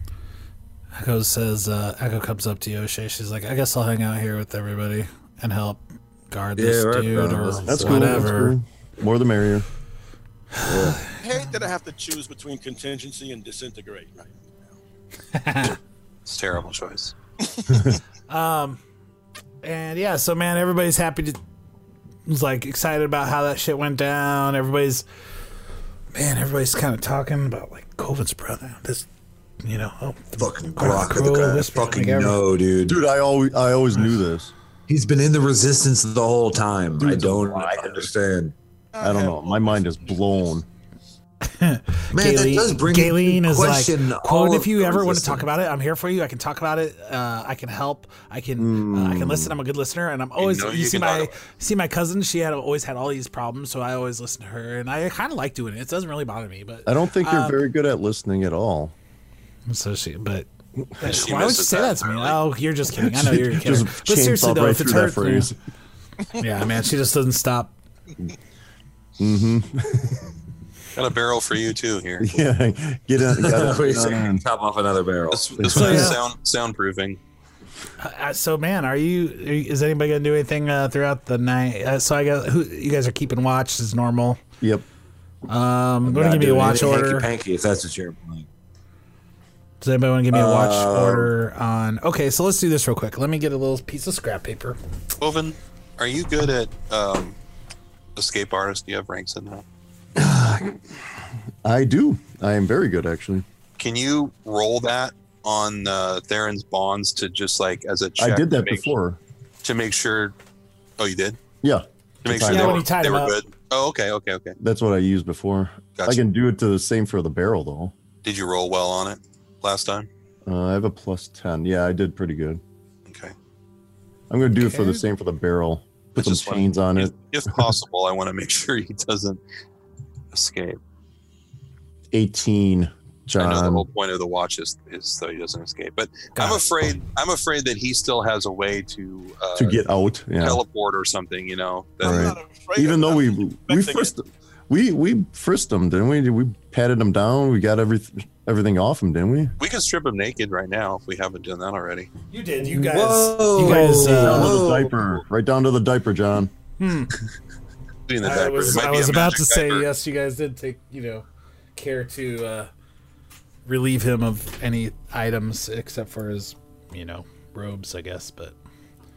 echo says uh echo comes up to o'shea she's like i guess i'll hang out here with everybody and help guard Yeah, this right, dude bro. or That's- That's cool. that's whatever cool. More the merrier. I hate that I have to choose between contingency and disintegrate. Right? It's a terrible choice. And yeah, so man, everybody's happy to was like excited about how that shit went down. Everybody's man, everybody's kind of talking about like Covin's brother. This, you know, oh, Fucking Crow, rock of the Crow, crowd. Whisper, Fucking like every- no, dude. Dude, I always I always knew this. He's been in the resistance the whole time. I Dude's a don't liar. understand. I don't know. My mind is blown. Man, that does bring into Gaylene is like, question all quote, of if you the ever want to resistance." talk about it, I'm here for you. I can talk about it. Uh, I can help. I can uh, I can listen. I'm a good listener, and I'm always know you, you see can talk my about see my cousin. She had always had all these problems, so I always listen to her, and I kind of like doing it. It doesn't really bother me, but I don't think you're Um, very good at listening at all. So she, but She why would you misses say that that to me? entirely. Oh, you're just kidding. I know you're a kidder. Just But seriously chainsawed though, right if it's through that her, phrase. yeah. yeah, man, she just doesn't stop. Got a barrel for you too here. Yeah, get in. Got Wait a it. second, top off another barrel. This, this one is Yeah. sound soundproofing. Uh, so, man, are you? Are, you- is anybody gonna do anything uh, throughout the night? Uh, so I guess who, you guys are keeping watch is normal. Yep. Um, I'm gonna give me a watch order. Panky, if that's what you're implying. Does anybody want to give me a watch order on? Okay, so let's do this real quick. Let me get a little piece of scrap paper. Coven, are you good at um, escape artist? Do you have ranks in that? I do. I am very good, actually. Can you roll that on uh, Theron's bonds to just like as a check? I did to that make- before. to make sure. Oh, you did Yeah, to make sure Yeah, they when were, you tied they him were up. good. Oh, okay, okay, okay. that's what I used before. Gotcha. I can do it to the same for the barrel, though. Did you roll well on it last time? Uh, I have a plus ten. Yeah, I did pretty good. Okay. I'm going to do it for the Okay. same for the barrel. I Put some just wanna- chains on If, it. if possible, I want to make sure he doesn't escape. Eighteen, I know the John. whole point of the watch is, is so he doesn't escape. But I'm afraid I'm afraid that he still has a way to uh, To get out. Yeah. teleport or something. You know, that All I'm right. not afraid Even of though it. we I'm we expecting first We we frisked him, didn't we? We patted him down. We got everything everything off him, didn't we? We can strip him naked right now if we haven't done that already. You did. You guys. Whoa. You guys. Down Uh, to the Whoa. diaper, right down to the diaper, John. Clean the I diaper. was, It might I be a was about magic to say diaper. yes. You guys did take you know care to uh, relieve him of any items except for his you know robes, I guess. But